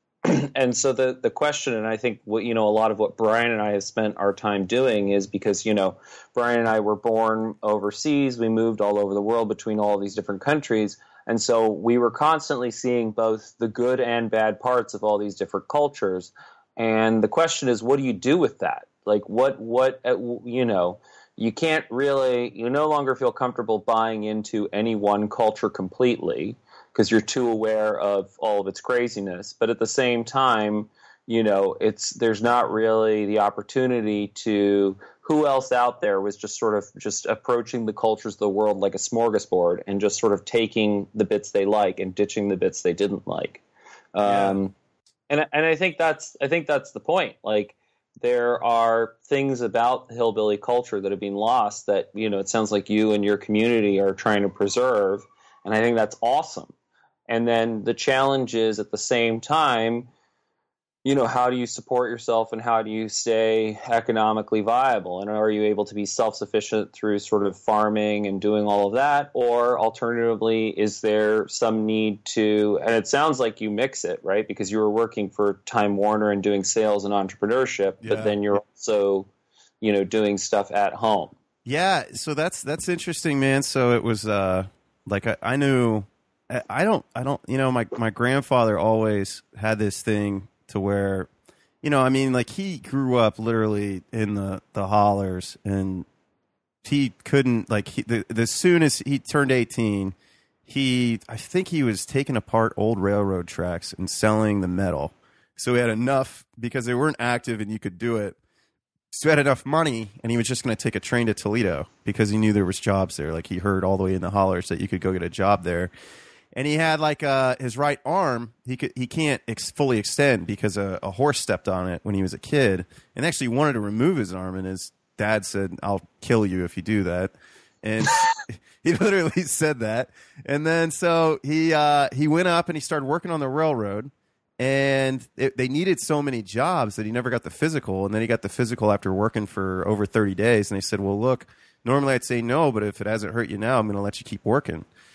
and so the the question, and I think what you know, a lot of what Brian and I have spent our time doing is because you know, Brian and I were born overseas. We moved all over the world between all these different countries, and so we were constantly seeing both the good and bad parts of all these different cultures. And the question is, what do you do with that? Like, what what uh, you know? You can't really. You no longer feel comfortable buying into any one culture completely because you're too aware of all of its craziness. But at the same time, you know, it's there's not really the opportunity to who else out there was just sort of just approaching the cultures of the world like a smorgasbord and just sort of taking the bits they like and ditching the bits they didn't like. Um, and and I think that's I think that's the point. Like there are things about hillbilly culture that have been lost that you know it sounds like you and your community are trying to preserve, and I think that's awesome. And then the challenge is at the same time, you know, how do you support yourself and how do you stay economically viable? And are you able to be self sufficient through sort of farming and doing all of that? Or alternatively, is there some need to, and it sounds like you mix it, right? Because you were working for Time Warner and doing sales and entrepreneurship, yeah. but then you're also, you know, doing stuff at home. Yeah. So that's, that's interesting, man. So it was, uh, like I, I knew I don't, I don't, you know, my, my grandfather always had this thing to where, you know, I mean, like he grew up literally in the, the hollers and he couldn't, like, he, the, as soon as he turned 18, he, I think he was taking apart old railroad tracks and selling the metal. So he had enough because they weren't active and you could do it. So he had enough money and he was just going to take a train to Toledo because he knew there was jobs there. Like he heard all the way in the hollers that you could go get a job there and he had like uh, his right arm he could he can't ex- fully extend because a, a, horse stepped on it when he was a kid and actually wanted to remove his arm and his dad said i'll kill you if you do that. And he literally said that. And then so he uh, he went up and he started working on the railroad and it, they needed so many jobs that he never got the physical. And then he got the physical after working for over 30 days. And they said well look normally i'd say no but if it hasn't hurt you now i'm going to let you keep working